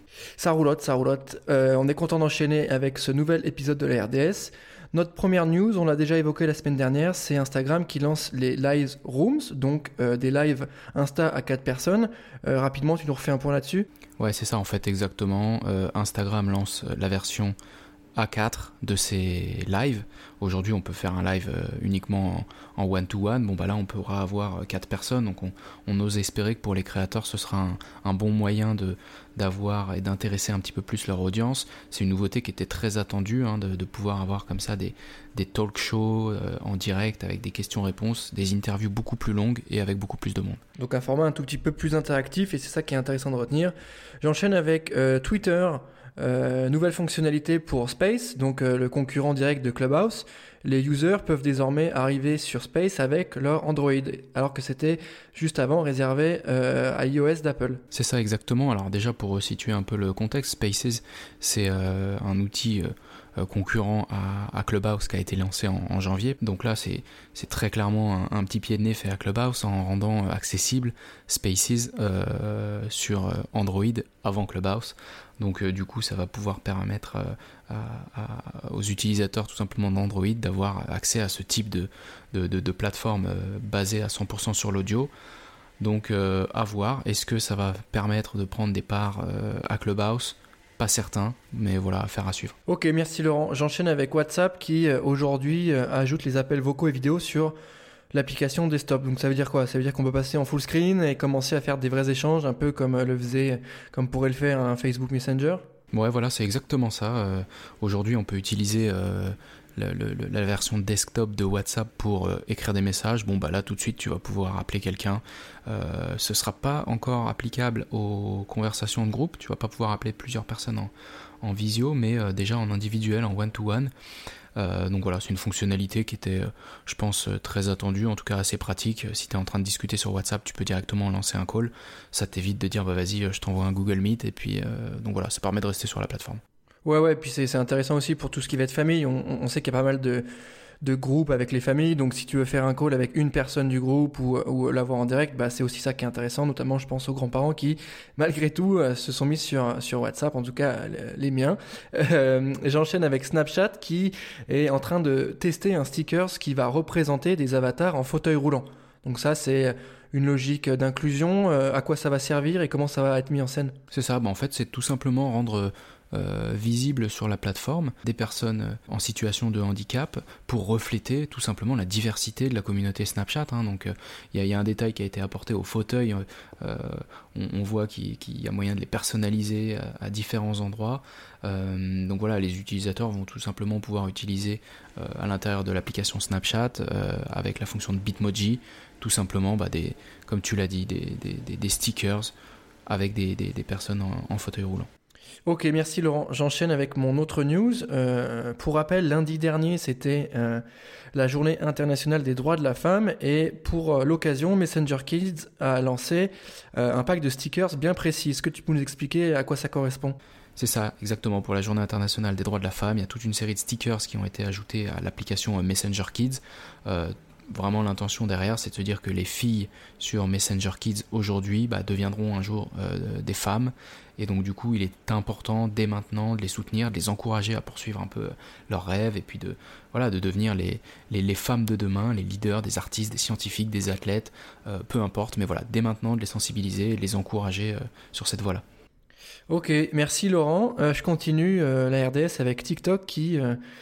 Ça roulotte, ça roulotte. Euh, on est content d'enchaîner avec ce nouvel épisode de la RDS. Notre première news, on l'a déjà évoqué la semaine dernière, c'est Instagram qui lance les Live Rooms, donc euh, des lives Insta à 4 personnes. Euh, rapidement, tu nous refais un point là-dessus? Ouais, c'est ça en fait exactement. Instagram lance la version A4 de ses lives. Aujourd'hui, on peut faire un live uniquement en one-to-one. Bon, bah là, on pourra avoir 4 personnes. Donc, on, ose espérer que pour les créateurs, ce sera un bon moyen d'avoir et d'intéresser un petit peu plus leur audience. C'est une nouveauté qui était très attendue, hein, de, pouvoir avoir comme ça des, des talk shows euh, en direct avec des questions-réponses, des interviews beaucoup plus longues et avec beaucoup plus de monde. Donc un format un tout petit peu plus interactif et c'est ça qui est intéressant de retenir. J'enchaîne avec euh, Twitter. Euh, nouvelle fonctionnalité pour Space, donc le concurrent direct de Clubhouse les users peuvent désormais arriver sur Space avec leur Android, alors que c'était juste avant réservé euh, à iOS d'Apple. C'est ça exactement. Alors déjà pour situer un peu le contexte, Spaces c'est euh, un outil euh, euh, concurrent à, Clubhouse qui a été lancé en, janvier. Donc là, c'est très clairement un, petit pied de nez fait à Clubhouse en rendant accessible Spaces euh, sur Android avant Clubhouse. Donc du coup, ça va pouvoir permettre aux utilisateurs tout simplement d'Android d'avoir accès à ce type de, de, plateforme basée à 100% sur l'audio. Donc à voir, est-ce que ça va permettre de prendre des parts à Clubhouse? Pas certain, mais voilà, affaire à suivre. Ok, merci Laurent. J'enchaîne avec WhatsApp qui euh, aujourd'hui euh, ajoute les appels vocaux et vidéos sur l'application desktop. Donc ça veut dire quoi? Ça veut dire qu'on peut passer en full screen et commencer à faire des vrais échanges, un peu comme euh, le faisait, comme pourrait le faire un Facebook Messenger? Ouais, voilà, c'est exactement ça. aujourd'hui, on peut utiliser la version desktop de WhatsApp pour euh, écrire des messages, bon bah là tout de suite tu vas pouvoir appeler quelqu'un. Euh, ce sera pas encore applicable aux conversations de groupe, tu vas pas pouvoir appeler plusieurs personnes en, visio, mais euh, déjà en individuel, en one-to-one. donc voilà, c'est une fonctionnalité qui était, je pense, très attendue, en tout cas assez pratique. Si tu es en train de discuter sur WhatsApp, tu peux directement lancer un call. Ça t'évite de dire, bah vas-y, je t'envoie un Google Meet. Et puis, donc voilà, ça permet de rester sur la plateforme. Ouais, ouais, puis c'est intéressant aussi pour tout ce qui va être famille. On, on sait qu'il y a pas mal de, de groupes avec les familles, donc si tu veux faire un call avec une personne du groupe ou, ou l'avoir en direct, bah, c'est aussi ça qui est intéressant, notamment je pense aux grands-parents qui, malgré tout, euh, se sont mis sur, sur WhatsApp, en tout cas les miens. Euh, J'enchaîne avec Snapchat qui est en train de tester un sticker qui va représenter des avatars en fauteuil roulant. Donc ça, c'est une logique d'inclusion, euh, à quoi ça va servir et comment ça va être mis en scène? C'est ça, bah en fait c'est tout simplement rendre euh, visibles sur la plateforme des personnes en situation de handicap pour refléter tout simplement la diversité de la communauté Snapchat. Hein. Donc il y, a un détail qui a été apporté au fauteuil, euh, on, voit qu'il y a moyen de les personnaliser à, différents endroits. Euh, donc voilà, les utilisateurs vont tout simplement pouvoir utiliser à l'intérieur de l'application Snapchat avec la fonction de Bitmoji, tout simplement, bah, comme tu l'as dit, des, stickers avec des, personnes en fauteuil roulant. Ok, merci Laurent. J'enchaîne avec mon autre news. Euh, pour rappel, lundi dernier, c'était euh, la journée internationale des droits de la femme et pour euh, l'occasion, Messenger Kids a lancé un pack de stickers bien précis. Est-ce que tu peux nous expliquer à quoi ça correspond? C'est ça, exactement. Pour la Journée internationale des droits de la femme, il y a toute une série de stickers qui ont été ajoutés à l'application Messenger Kids vraiment l'intention derrière, c'est de se dire que les filles sur Messenger Kids aujourd'hui bah, deviendront un jour euh, des femmes. Et donc du coup, il est important dès maintenant de les soutenir, de les encourager à poursuivre un peu leurs rêves et puis de, voilà, de devenir les, les, femmes de demain, les leaders, des artistes, des scientifiques, des athlètes, euh, peu importe. Mais voilà, dès maintenant de les sensibiliser de les encourager euh, sur cette voie-là. Ok, merci Laurent. je continue la RDS avec TikTok qui